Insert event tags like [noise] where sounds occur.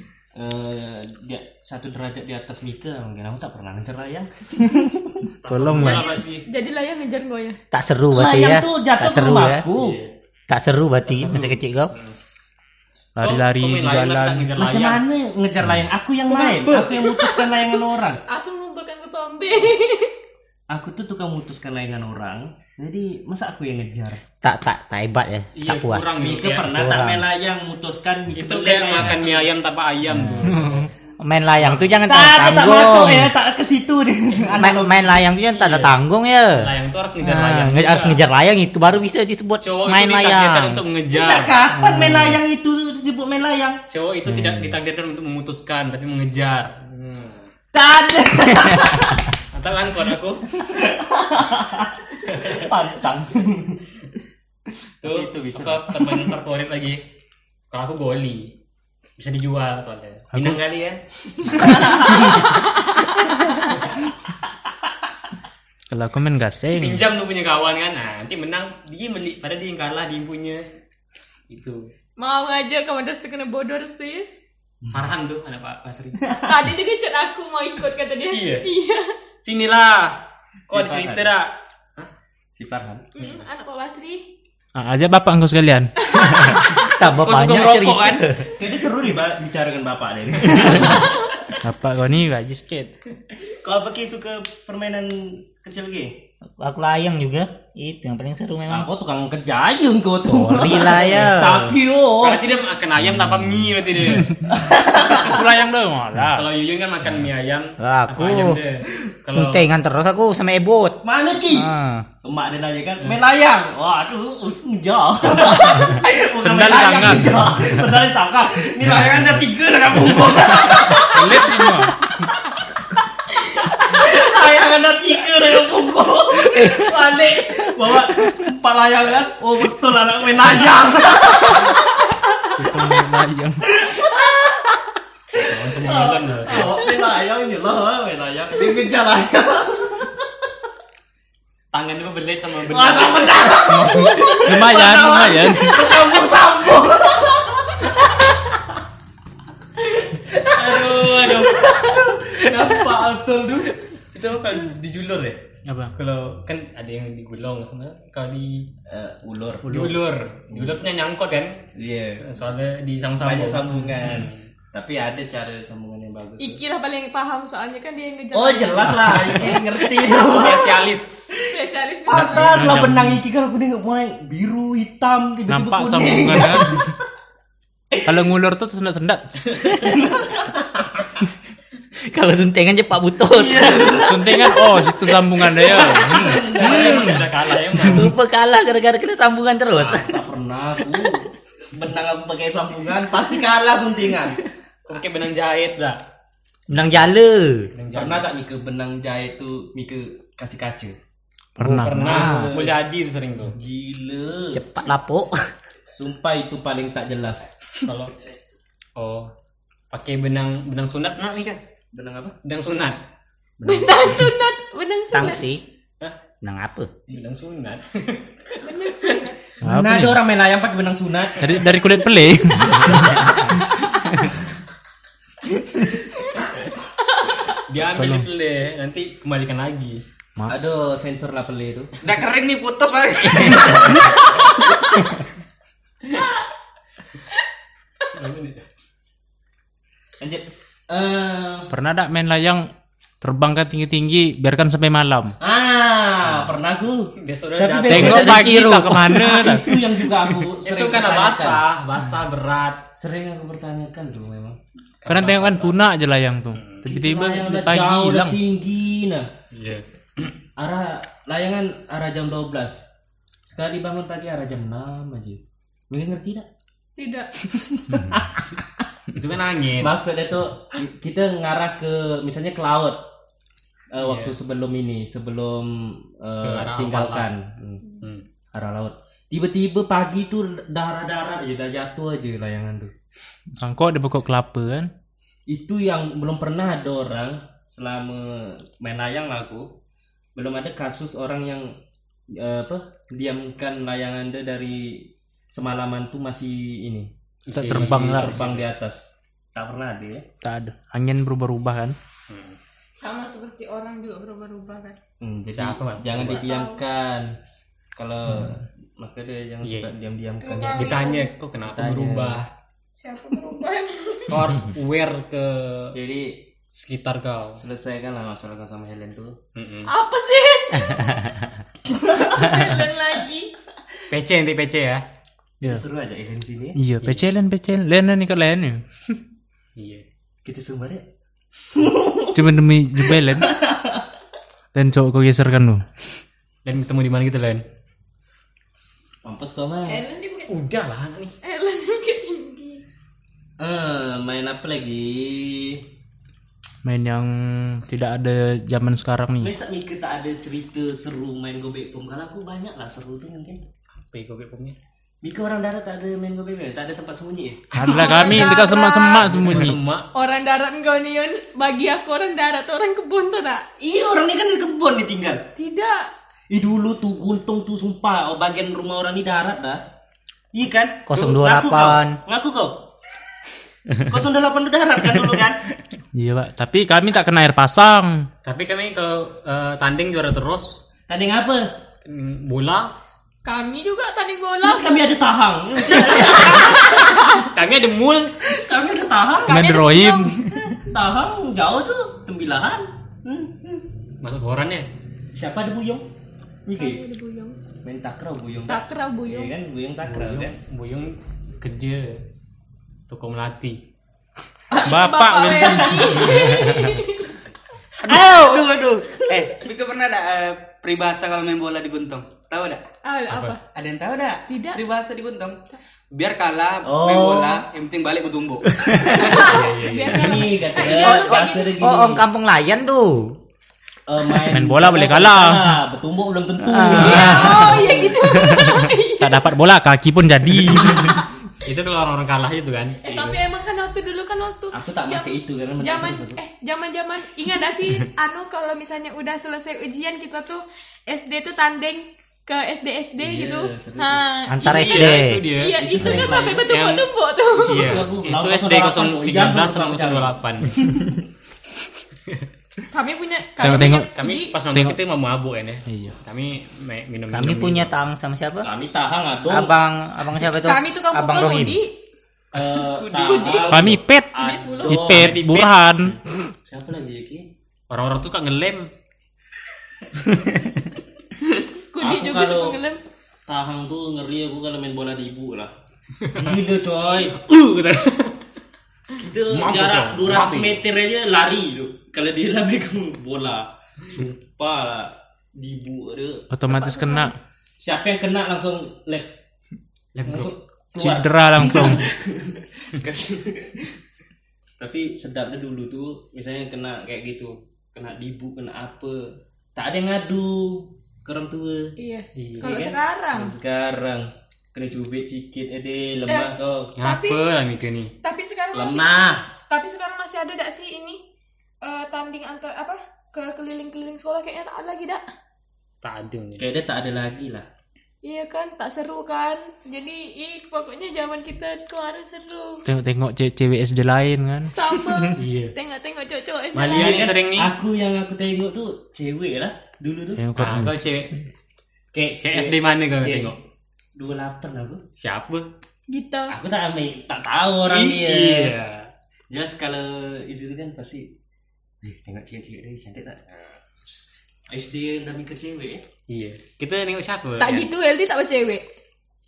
eh, dia satu derajat di atas Mika mungkin aku tak pernah ngejar layang. Tolong lah. Jadi, jadi layang ngejar gue ya. Tak seru berarti Layang ya. tuh Tak jatuh ke seru ya. rumahku. Tak seru berarti masa kecil kau. Lari-lari Kau- kau di main layang lah, jalan. tak ngejar Macam layang. mana ngejar layang? Aku yang main, aku yang mutuskan layangan orang. Aku ngumpulkan ketombe. Aku tuh tukang mutuskan layangan orang. Jadi masa aku yang ngejar? Tak tak tak hebat ya. Iya, Tak puas. kurang Mika gitu ya. pernah tak main layang mutuskan gitu, Mika Itu beli kayak layangan. makan mie ayam tanpa ayam [laughs] tuh. Main layang tuh jangan Tak, tak aku tak masuk tanggung. ya, tak ke situ [laughs] deh. Main, main layang tuh jangan tak ada tanggung ya. Layang tuh harus ngejar layang. Ah, nge- harus ngejar layang itu baru bisa disebut Cowok main itu ditakdirkan layang. untuk Sejak mengejar. kapan main layang itu sibuk main layang? Cowok itu tidak Hmm. ditakdirkan untuk memutuskan tapi mengejar. Hmm. Tak ada. Atau kan kawan aku [laughs] Pantang. tuh Tapi itu bisa. apa permainan favorit lagi. Kalau aku goli bisa dijual soalnya. Minang kali ya. Kalau kau main gaseng. Pinjam lu punya kawan kan. Nah, nanti menang dia beli padahal dia yang kalah dia yang punya. Gitu. Itu. [laughs] Mau aja kamu terus kena bodor sih. Hmm. Farhan tuh anak Pak Pasri. [laughs] Tadi juga chat aku mau ikut kata dia. Iya. Iya. Sinilah. Kok ada Si cerita Farhan. dak? Si Farhan. Hmm, anak Pak Basri. Ah, ajak bapak kau sekalian. [laughs] Tambah Kau suka banyak merokok cerita. kan? Jadi seru nih ba- bicara dengan bapak [laughs] deh. [laughs] Bapak kau ni gaji sikit. Kalau pakai suka permainan kecil lagi. Aku layang juga. Itu yang paling seru memang. Aku tukang kerja aja engkau tuh. Sorry [laughs] lah ya. Tapi oh. Berarti dia makan ayam tanpa mie berarti dia. Aku layang dong. Alah. Kalau Yuyun kan makan mie ayam. Lah, tanpa Ah, aku ayam dia. Kalau Suntingan terus aku sama ebot. [laughs] Mana ki? Ah. Emak dia nanya kan, main layang. Wah, itu ngejar. Bukan main Sendal layang, tangan. ngejar. Sendal tangan. Ini layangan ada tiga dah kamu. Pelit semua. layangan ada tiga dah kamu. Panik. Bawa empat layangan. Oh betul anak main layang. Kita main layang. Jangan lah. Awak main layang je lah, main layang. Dia ngejar layang. Tangan dia belit sama Wah, benda. sama sama. Lumayan, lumayan. Sambung sambung. Aduh, aduh. Nampak betul tu. Itu kan dijulur ya? Apa? Kalau kan ada yang digulung sebenarnya. Kalau di Uh, ulur. diulur, diulur tu yang nyangkut kan. Iya. Soalnya di Banyak sambung-sambung. sambungan. Tapi ada cara sambungan yang bagus. Iki lah paling paham soalnya kan dia yang ngejar Oh jelas lah, Iki ngerti tu. Spesialis. spesialis. Pantas lah benang Iki kalau aku nengok mulai biru, hitam, tiba-tiba Nampak kuning. sambungan kan. Kalau ngulur tuh [laughs] tersendat-sendat. Kalau suntingan cepat butut. Suntingan, oh situ sambungan dia. Emang udah kalah ya, emang. [laughs] Lupa kalah gara-gara kena sambungan terus. Ah. Tak pernah aku. Benang aku pakai sambungan, pasti kalah suntingan. Oke benang jahit dah. Menang jala. Pernah tak Mika benang jahit tu Mika kasih kaca? Pernah. Pernah. Mulia Adi tu sering tuh. Gila. Cepat lapuk. [laughs] Sumpah itu paling tak jelas. Kalau oh pakai benang benang sunat nak nih kan? Benang apa? Benang sunat. Benang sunat, benang sunat, Tangsi. Hah? Menang apa? Benang [laughs] sunat. benang sunat. Mana ada orang main layang pakai benang sunat? Dari dari kulit pele. Dia ambil dulu nanti kembalikan lagi. Aduh, sensor lah pele itu. [laughs] Udah kering nih putus balik. Lanjut. Eh, [laughs] Pernah tak main layang terbangkan tinggi-tinggi biarkan sampai malam. ah, pernah aku. Besok udah Tapi datang. besok Tengok ada pagi Ciro. tak kemana dah. itu yang juga aku Itu sering karena pertanyakan. basah, basah berat. Sering aku pertanyakan tuh memang. Kadang tengok kan punak aja layang tuh. Tiba-tiba Layang udah pagi jauh, udah hilang. tinggi nah. Iya. Arah layangan arah jam 12. Sekali bangun pagi arah jam 6 aja. Mungkin ngerti tak? Tidak. Itu kan angin. Maksudnya tuh kita ngarah ke misalnya ke laut. Eh, waktu sebelum ini, sebelum eh, Iya. Ke arah tinggalkan Hmm, Hmm. arah laut. Tiba-tiba pagi tuh darah-darah aja udah jatuh aja layangan tuh. Angkot di pokok kelapa kan. Itu yang belum pernah ada orang selama main layang lah aku. Belum ada kasus orang yang eh, apa? diamkan layangan dia dari semalaman tuh masih ini. Tak Masih- terbang masih lah. Terbang di atas. Tak pernah ada ya. Tak ada. Angin berubah-ubah kan. Sama seperti orang juga berubah-ubah kan. Hmm, jadi Siapa, Bang? jangan Coba. didiamkan. Kalau makanya dia jangan Iya. suka diam-diamkan. Coba. Ditanya kok kenapa Tanya. berubah? Siapa berubah? [laughs] Kau harus aware ke Jadi sekitar kau. selesaikanlah masalah kau sama Helen dulu. Mm-mm. Apa sih? [laughs] Jalan lagi. PC nanti PC ya. Ya. Seru aja Helen sini. ya. Iya, pecelen pecelen. Lain ni kat lain ni. Iya. Kita sumber ya. Cuma demi [laughs] jebelen. Dan cowok kau geserkan lu. Dan ketemu di mana gitu Len? Mampus kau main. Ellen di Bukit. Udah lah anak nih. Ellen di Bukit Tinggi. Eh, main apa lagi? Main yang tidak ada zaman sekarang nih. Masa Mika tak ada cerita seru main gobek pom? Kalau aku banyak lah seru tuh mungkin. Apa yang kau buat punya? Mika orang darat tak ada main gobek pom? Tak ada tempat sembunyi ya? Adalah kami dekat semak-semak sembunyi. Semak. Orang darat kau ni Yon. Bagi aku orang darat orang kebun tu tak? Iya orang ini kan di kebun ditinggal. Tidak. Ih dulu tuh Guntung tuh sumpah oh, bagian rumah orang ini darat dah. Iya kan? 028. Ngaku kau. [laughs] Ngaku kau. 028 itu darat kan dulu kan? Iya pak. Tapi kami tak kena air pasang. Tapi kami kalau eh, tanding juara terus Tanding apa? mm, bola Kami juga tanding bola. Terus kami ada tahang. Ya, kami ada mul [laughs] kami ada tahang. Kami ada rohim. Tahang jauh tuh tembilahan. Hmm, hmm. masuk ya? korannya Siapa ada buyung? Iya. Ada buyung. Main takraw buyung. Takraw Iya buyung. kan buyung takraw kan. Buyung kerja toko melati Bapak Bapak [laughs] Iya. belum Aduh, aduh. Eh, Mika pernah ada peribahasa kalau main bola di Guntung? Tahu enggak? Ah, apa? Ada yang tahu enggak? Tidak. Peribahasa di Guntung. Biar kalah main bola, yang penting balik bertumbuk. [laughs] Biar Ini kata Ah, iya, dia, kok bahasa kan? dia gini. Oh, orang kampung layan tuh. Eh, main, Main bola boleh kalah. Ah. Ah, Bertumbuk belum tentu. kan. Oh, ya [laughs] gitu. tak dapat bola kaki pun jadi. [laughs] itu kalau orang-orang kalah itu kan eh, tapi emang kan aku waktu dulu kan waktu Aku tak jam- pakai itu karena menurut zaman aku satu. eh zaman zaman ingat gak [laughs] sih anu kalau misalnya udah selesai ujian kita tuh SD tuh tanding ke SD SD gitu Iya, seru nah Antara iya, SD. Iya, itu dia. iya itu itu, kan sering sampai banget. bertumpuk-tumpuk tuh Iya. aku Itu lawan SD 08 loh. 013 Iya, aku sama 08. kami punya Tengok- kami tengok. punya- Kami di- pas nonton kita mau mabuk kan ya. Iya. Kami me- minum Kami punya tang sama siapa? Kami tahang aduh. Abang abang siapa tuh? kami tuh kamu abang pukul Rohim. Budi Eh, Kudi. tahang. Kami pet. Kami sepuluh. Aduh. Ipet, Burhan. Siapa lagi ya, Ki? Orang-orang tuh kan ngelem. Kudi Aku juga kalau- cukup ngelem Tahang tuh ngeri aku kalau main bola di ibu lah. Gila coy. Uh gitu. Kita Mampus, lah. jarak coy. 200 Mati. meter aja lari tu. Kalau dia lah megang bola. Sumpah lah. Di ibu dia. Otomatis kena Siapa yang kena langsung left. Langsung keluar. cedera langsung. [laughs] Tapi sedapnya dulu tuh misalnya kena kayak gitu, kena dibu, kena apa. Tak ada yang ngadu ke orang tua. iya Iya kalau kan? sekarang Kalau sekarang kena cubit sikit eh deh, lemah kau. Tapi- Apa lah mikir ni? tapi sekarang masih Lemah. tapi sekarang masih ada gak sih ini eh, tanding antar apa ke keliling-keliling sekolah kayaknya tak ada lagi dak Tak ada ni. Kayak dia tak ada lagi lah. Iya kan, tak seru kan. Jadi, ih, pokoknya zaman kita kemarin seru. Tengok-tengok ce- cewek SD lain kan. Sama. Iya. Tengok-tengok cocok aja. Malia ni sering ni. kan Aku yang aku tengok tuh cewek lah dulu tuh. Tengok Ah, kau cek Kayak cek SD mana kau cewek. tengok? 28 aku. Siapa? Gitu. Aku tak ambil, tak tahu orang dia. Iya. Jelas kalau itu kan pasti eh tengok cewek-cewek ni cantik tak? Ah. SD yang dah mikir cewek ya. Iya. Kita tengok siapa? Tak kan? gitu LD tak bercewek.